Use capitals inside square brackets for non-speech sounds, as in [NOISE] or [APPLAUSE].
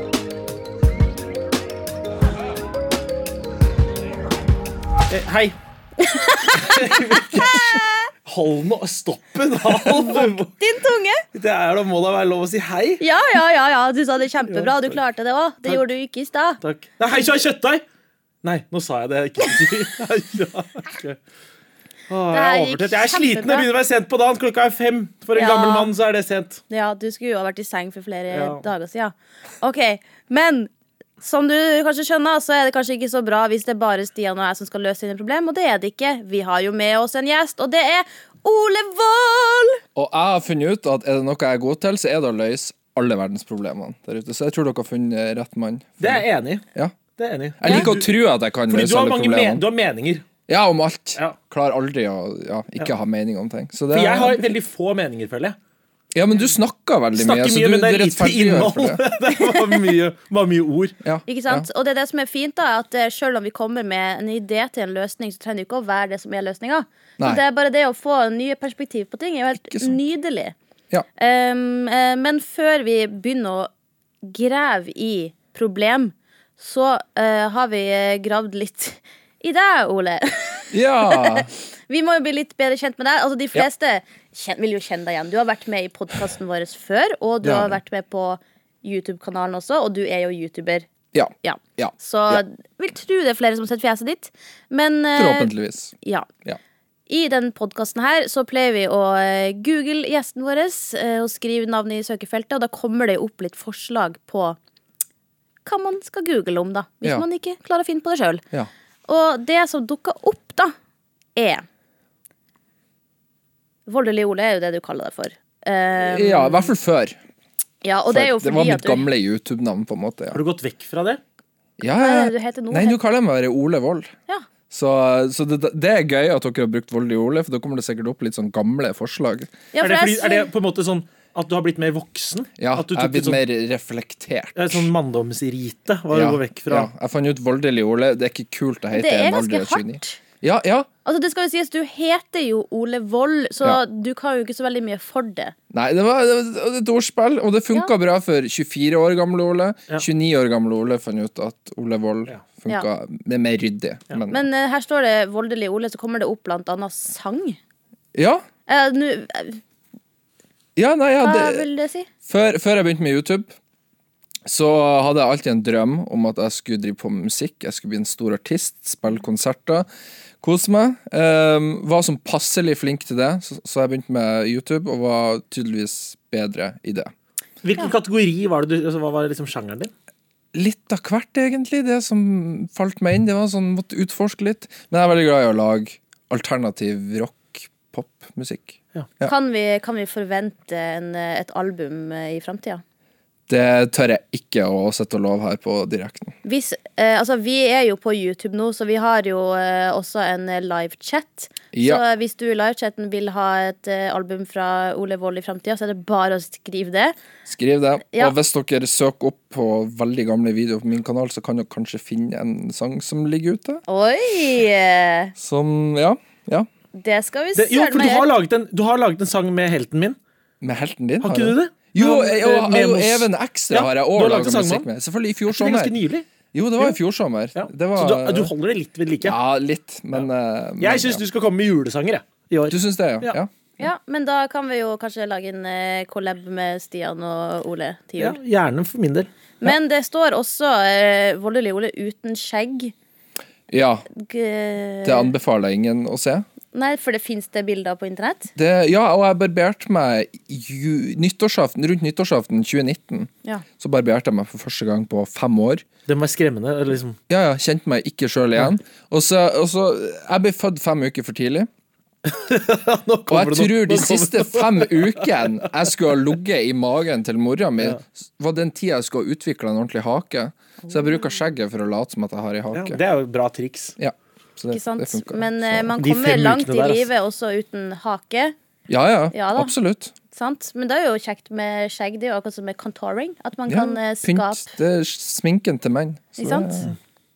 Eh, Hei. [LAUGHS] Hold nå stoppen! Hold. Din tunge! Det er da må da være lov å si hei. Ja, ja, ja, ja. du sa det kjempebra. Du klarte det òg. Det Takk. gjorde du ikke i stad. Takk. Nei, hei, så har jeg kjøttdeig! Nei, nå sa jeg det jeg ikke [LAUGHS] skulle si. Ja, ok. Åh, jeg er Det her gikk overtett. Jeg er sliten. Det kjempebra. begynner å være sent på dagen. Klokka er fem. For en Ja. gammel mann så er det sent. Ja, du skulle jo ha vært i seng for flere Ja. dager siden. OK. Men som du kanskje skjønner, så er det kanskje ikke så bra hvis det er bare Stian og jeg som skal løse dine problem, og det er det ikke. Vi har jo med oss en gjest, og det er Ole Wold! Og jeg har funnet ut at er det noe jeg er god til, så er det å løse alle verdensproblemene der ute. Så jeg tror dere har funnet rett mann. Det er jeg enig i. Ja. Det er jeg enig. i. Jeg liker å tro at jeg kan Fordi du løse har, alle mange men du problemene. har meninger. Ja, om alt. Ja. Klarer aldri å ja, ikke ha mening om ting. Så det, For jeg har veldig få meninger, føler jeg. ja, men du snakker veldig mye, Snakker så mye, du men det er lite rettferdiggjør innhold. [LAUGHS] for det. Det var mye, var mye ord. Ja. Ikke sant? Og det er det som er fint, da, at eh, selv om vi kommer med en idé til en løsning, så trenger det ikke å være det som er løsninga. Nei. Det er bare det å få nye perspektiv på ting er jo helt Ikke sant. nydelig. Ja. Um, eh, men før vi begynner å grave i problem, så eh, har vi eh, gravd litt i deg, Ole. [LAUGHS] Ja. ja. Vi må jo bli litt bedre kjent med deg. Altså, de Ja. fleste kjen- vil jo kjenne deg igjen. Du har vært med i podkasten vår før, og du Ja. har vært med på YouTube-kanalen også, og du er jo YouTuber. ja. Ja. Ja. Så vil tro det er flere som har sett fjeset ditt. Men eh, Forhåpentligvis. ja. Ja. I den podkasten her så pleier vi å eh, google gjesten vår eh, og skrive navnet i søkefeltet, og da kommer det opp litt forslag på hva man skal google om, da. Hvis Ja. man ikke klarer å finne på det sjøl. Ja. Og det som dukker opp, da, er Voldelig Ole er jo det du kaller deg for. Eh, ja, i hvert fall før. ja, og det er jo det var fordi mitt at du, gamle YouTube-navn, på en måte. Ja. Har du gått vekk fra det? Ja, Hva ja. er det du heter nå? Nei, nå kaller jeg meg bare Ole Wold. ja, Så, så det, det er gøy at dere har brukt Vold i Ole, for da kommer det sikkert opp litt sånn gamle forslag. er, ja, for det fordi, jeg, er det så- på en måte sånn at du har blitt mer voksen? Ja, at du jeg tok er et blitt sånn, mer reflektert. ja, et sånn manndomsrite? Var Ja, du går vekk fra ja, jeg fant ut Voldelig Ole. Det er ikke kult å hete det i er en alder ganske av 29. hardt. Ja, ja. Altså det skal jo sies, Du heter jo Ole Wold, så Ja. du kan jo ikke så veldig mye for det. Nei, det var, det var et ordspill, og det funka Ja. bra for 24 år gamle Ole. Ja. 29 år gamle Ole fant ut at Ole Vold Ja. funka det er mer ryddig. Men, Men eh, her står det 'Voldelig Ole', så kommer det opp blant annet sang. ja, Eh, nu- eh, ja, nei, ja, hva det, vil det si? Før, før jeg begynte med YouTube, så hadde jeg alltid en drøm om at jeg skulle drive på med musikk. Jeg skulle bli en stor artist, spille konserter, kose meg. Ehm, var som passelig flink til det, så, så jeg begynte med YouTube og var tydeligvis bedre i det. Hvilken kategori var det du altså, Hva var liksom sjangeren din? Litt av hvert, egentlig. Det som falt meg inn. Det var sånn, Måtte utforske litt. Men jeg er veldig glad i å lage alternativ rock, popmusikk. Ja. Kan, vi, kan vi forvente en, eh, et album eh, i framtida? Det tør jeg ikke å sette og love her på direkten. Hvis, eh, altså, vi er jo på YouTube nå, så vi har jo eh, også en eh, livechat. Så Ja. eh, hvis du i livechatten vil ha et eh, album fra Ole Wold i framtida, så er det bare å skrive det. Skriv det. Ja. Og hvis dere søker opp på veldig gamle videoer på min kanal, så kan dere kanskje finne en sang som ligger ute. Oi! eh, Som Ja. ja. Det skal vi Det, jo, søren for du meg har, gjøre. laget en, du har laget en sang med helten min. Med helten din. Har ikke du det? Jo, Ja, jeg, og, med og Mos. Even Ekstra Ja, har jeg du òg har laget laga en sang med musikk han. med. Selvfølgelig i Er fjor ikke det sommer. ganske nylig? Jo, det var i fjor sommer. Ja. Det var, Så du, du holder det litt ved like? Ja, litt, men eh, men, Jeg syns du skal komme med julesanger, jeg. I ja. år. Du syns det, ja? Ja. ja. Ja, men da kan vi jo kanskje lage en eh, collab med Stian og Ole til Ja, jul. gjerne for min del. Men det står også eh, voldelig Ole uten skjegg. Ja, G- det anbefaler jeg ingen å se. Nei, for det fins det bilder på internett? Det, ja, og jeg barberte meg ju, nyttårsaften, rundt nyttårsaften 2019. Ja. Så barberte jeg meg for første gang på fem år. Den var skremmende. eller Liksom. Ja, ja, kjente meg ikke sjøl igjen. Og så, og så Jeg ble født fem uker for [LAUGHS] tidlig. Og jeg tror de siste fem ukene jeg skulle ha ligget i magen til mora mi, var den tida jeg skulle ha utvikla en ordentlig hake. Så jeg bruker skjegget for å late som at jeg har ei ja, hake. Det er jo et bra triks. Ja, så det, Ikke sant? det funker. Men Så- eh, man De kommer fem langt ukene i der, altså. livet også uten hake. Ja, ja, Ja da. absolutt. Sant? Men det er jo kjekt med skjegg. Det er jo akkurat som med contouring. At man Ja, kan eh, pynt, skape det er sminken til menn. Så Ikke sant? det-